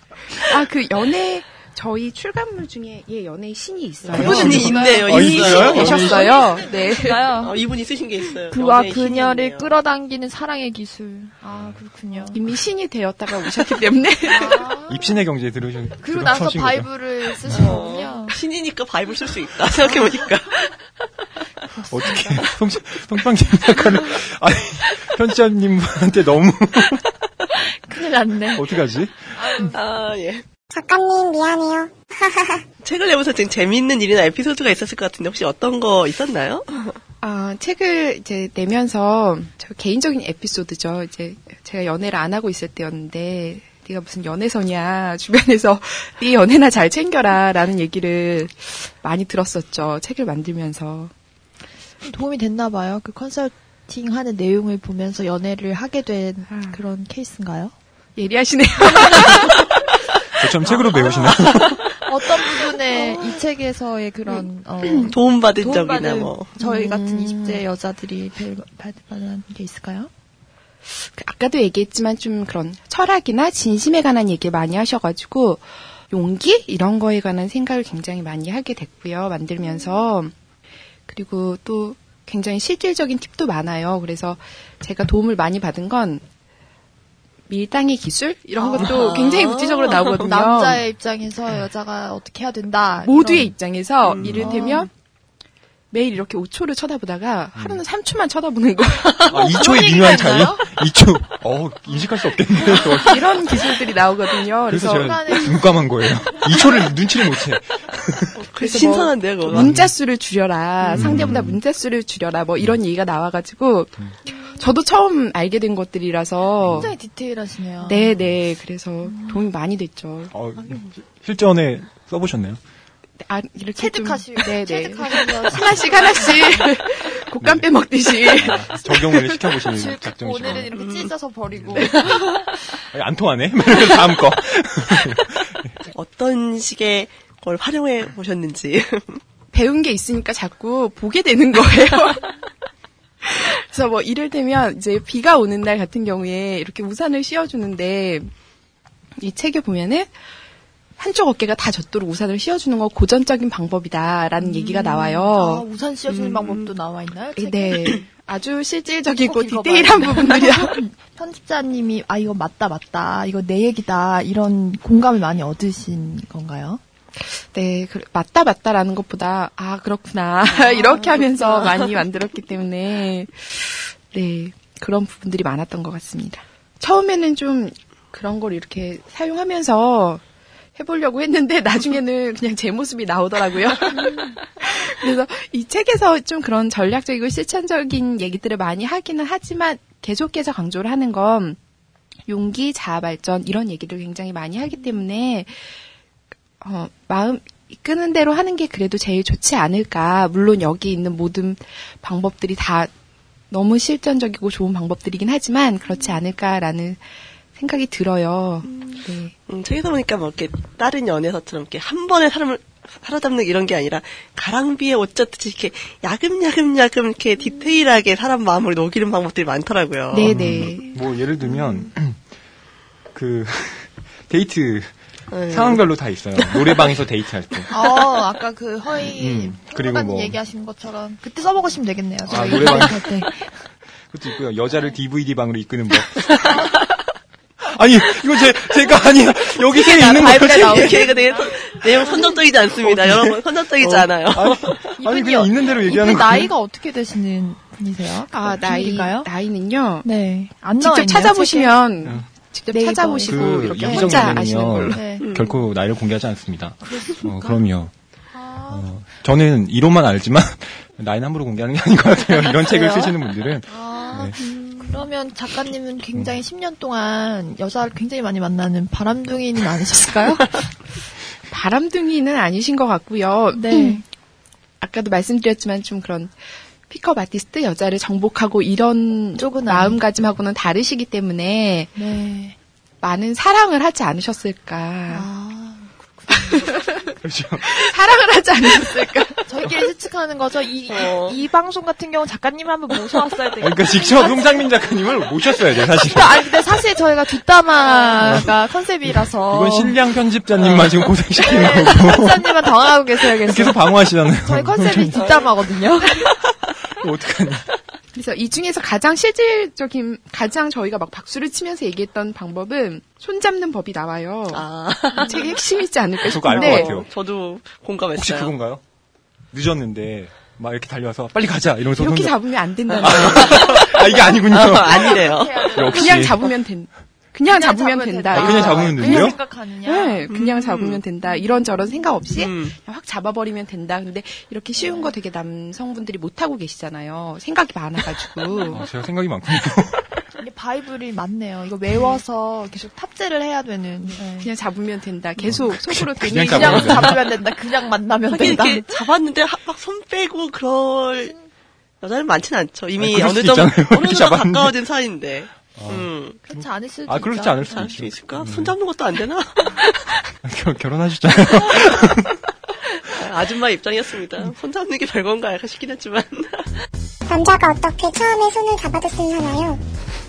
아, 그 연애, 저희 출간물 중에 예, 연애의 신이 있어요. 그분이 있네요. 아, 이미 있어요? 계셨어요. 네. 어, 이분이 쓰신 게 있어요. 그와 그녀를 신이네요. 끌어당기는 사랑의 기술. 아 그렇군요. 이미 신이 되었다가 오셨기 때문에. 아, 입신의 경제 들으신 그리고 나서? 바이블을 거군요. 어, 신이니까 바이블 쓸 수 있다. 생각해보니까. 어떻게 송 송창민 작가를 아니 편집자님한테 너무 큰일 났네. 어떡하지? 아, 예. 작가님 미안해요. 책을 내면서 지금 재미있는 일이나 에피소드가 있었을 것 같은데 혹시 어떤 거 있었나요? 아, 책을 이제 내면서 저 개인적인 에피소드죠. 이제 제가 연애를 안 하고 있을 때였는데 네가 무슨 연애서냐 주변에서 네 연애나 잘 챙겨라라는 얘기를 많이 들었었죠. 책을 만들면서. 도움이 됐나 봐요. 그 컨설팅 하는 내용을 보면서 연애를 하게 된 아. 그런 케이스인가요? 예리하시네요. 저처럼 책으로 배우시나요? 어떤 부분에 이 책에서의 그런 어, 도움받은 적이나 도움받은 뭐. 저희 같은 음. 20대 여자들이 별- 받을 만한 게 있을까요? 그 아까도 얘기했지만 좀 그런 철학이나 진심에 관한 얘기 많이 하셔가지고 용기 이런 거에 관한 생각을 굉장히 많이 하게 됐고요 만들면서 그리고 또 굉장히 실질적인 팁도 많아요. 그래서 제가 도움을 많이 받은 건 밀당의 기술 이런 것도 굉장히 구체적으로 나오거든요. 남자의 입장에서 여자가 어떻게 해야 된다. 모두의 이런. 입장에서 음. 이를테면 매일 이렇게 5초를 쳐다보다가 하루는 3초만 쳐다보는 거 아, 2초의 미묘한 차이? 2초. 어, 인식할 수 없겠는데. 저. 이런 기술들이 나오거든요. 그래서 그래서 제가 눈감한 거예요. 2초를 눈치를 못 채. 그래서 신선한데요, 그거. 문자 수를 줄여라. 상대보다 문자 수를 줄여라. 뭐 이런 얘기가 나와가지고 저도 처음 알게 된 것들이라서 굉장히 디테일하시네요. 네 네 그래서 도움이 많이 됐죠. 어, 실전에 써보셨나요? 아, 이렇게 체득하시, 좀, 네네. 체득하시면 하나씩 하나씩 곶감 빼먹듯이 적용을 시켜보시는 즉 작정이시죠. 오늘은 이렇게 찢어서 버리고 아니, 안 통하네? 다음 거. 어떤 식의 걸 활용해 보셨는지. 배운 게 있으니까 자꾸 보게 되는 거예요. 그래서 뭐 이를테면 이제 비가 오는 날 같은 경우에 이렇게 우산을 씌워주는데 이 책에 보면은 한쪽 어깨가 다 젖도록 우산을 씌워주는 거 고전적인 방법이다라는 얘기가 아, 나와요. 우산 씌워주는 방법도 나와 있나요? 책에? 네. 아주 실질적이고 디테일한 돼. 부분들이야. 편집자님이 아 이거 맞다 맞다 이거 내 얘기다 이런 공감을 많이 얻으신 건가요? 네, 그, 맞다 맞다라는 것보다 아 그렇구나 이렇게 하면서 많이 만들었기 때문에 네 그런 부분들이 많았던 것 같습니다. 처음에는 좀 그런 걸 이렇게 사용하면서 해보려고 했는데 나중에는 그냥 제 모습이 나오더라고요. 그래서 이 책에서 좀 그런 전략적이고 실천적인 얘기들을 많이 하기는 하지만 계속해서 강조를 하는 건 용기, 자아 발전 이런 얘기를 굉장히 많이 하기 때문에 어, 마음 이끄는 대로 하는 게 그래도 제일 좋지 않을까. 물론 여기 있는 모든 방법들이 다 너무 실전적이고 좋은 방법들이긴 하지만 그렇지 않을까라는 생각이 들어요. 네. 음, 책에서 보니까 뭐 이렇게 다른 연애서처럼 이렇게 한 번에 사람을 사로잡는 이런 게 아니라 가랑비에 옷 젖듯이 이렇게 야금야금야금 이렇게 디테일하게 사람 마음을 녹이는 방법들이 많더라고요. 네네. 뭐 예를 들면 그 데이트 네. 상황별로 다 있어요. 노래방에서 데이트할 때. 어 아까 그 허이 음, 그리고 뭐- 얘기하신 것처럼 그때 써먹으시면 되겠네요. 아, 노래방. 할 때. 그것도 있고요. 여자를 DVD 방으로 이끄는 법. 아니 이거 제 제가 아니야 여기 에 있는 책에. 게 되게 선- 내용 선정적이지 않습니다. 여러분 선정적이지 어, 않아요. 아니, 아니 그냥 있는 대로 얘기하는 이분 거예요. 나이가 어떻게 되시는 분이세요? 아 나이 비밀인가요? 나이는요. 네. 안 직접 있네요, 찾아보시면 직접 네이버에. 찾아보시고 그 이렇게 이기정 혼자 아시는 걸로. 네. 결코 나이를 공개하지 않습니다. 어, 그럼요. 아, 어, 저는 이론만 알지만 나이는 함부로 공개하는 게 아닌 것 같아요. 이런 책을? 쓰시는 분들은 아, 네. 그러면 작가님은 굉장히 10년 동안 여자를 굉장히 많이 만나는 바람둥이는 아니셨을까요? 바람둥이는 아니신 것 같고요. 네. 아까도 말씀드렸지만 좀 그런 픽업 아티스트 여자를 정복하고 이런 쪽은 마음가짐하고는 다르시기 때문에 네. 많은 사랑을 하지 않으셨을까. 아, 그렇죠. 사랑을 하지 않으셨을까. 저희끼리 하는 거죠. 이, 어. 이 방송 같은 경우 작가님 한번 모셔왔어야 되겠다. 그러니까 직접 송상민 작가님을 모셨어야 돼 사실. 아니, 근데 사실 저희가 뒷담화가 컨셉이라서. 이건 신량 편집자님만 지금 고생시키는 네, 거고 편집자님은 당황하고 계셔야겠어요. 계속 방어하시잖아요. 저희 컨셉이 뒷담화거든요. 어떡하니? 그래서 이 중에서 가장 실질적인, 가장 저희가 막 박수를 치면서 얘기했던 방법은 손잡는 법이 나와요. 아, 이 책의 핵심이지 않을까 싶은데 같아요. 저도 혹시 공감했어요. 그건가요? 늦었는데 막 이렇게 달려와서 빨리 가자 이러면서 이렇게 손잡- 잡으면 안 된다는 아 이게 아니군요. 아, 아니래요. 역시 그냥 잡으면 된. 그냥, 잡으면 된다. 아, 그냥 잡으면 그냥 된대요? 생각하느냐. 네, 그냥 잡으면 된다. 이런저런 생각 없이 음. 그냥 확 잡아버리면 된다. 근데 이렇게 쉬운 거 되게 남성분들이 못하고 계시잖아요. 생각이 많아가지고. 어, 제가 생각이 많군요. 이게 바이블이 많네요. 이거 외워서 계속 탑재를 해야 되는. 네. 그냥 잡으면 된다. 계속 속으로 그냥 괜히 잡으면 그냥 된다. 잡으면 된다. 그냥 만나면 하긴 된다. 이렇게 잡았는데 막 손 빼고 그럴 여자는 많지는 않죠. 이미 아니, 어느 정도. 어느 정도. 가까워진 사이인데. 음. 그렇지 않을 수도 아 그렇지. 않을 수도 있죠. 있을까? 손 잡는 것도 안 되나? 결, 결혼하셨잖아요. 아줌마 입장이었습니다. 손 잡는 게 별건가 약간 싶긴 했지만. 남자가 어떻게 처음에 손을 잡아줬으면 하나요?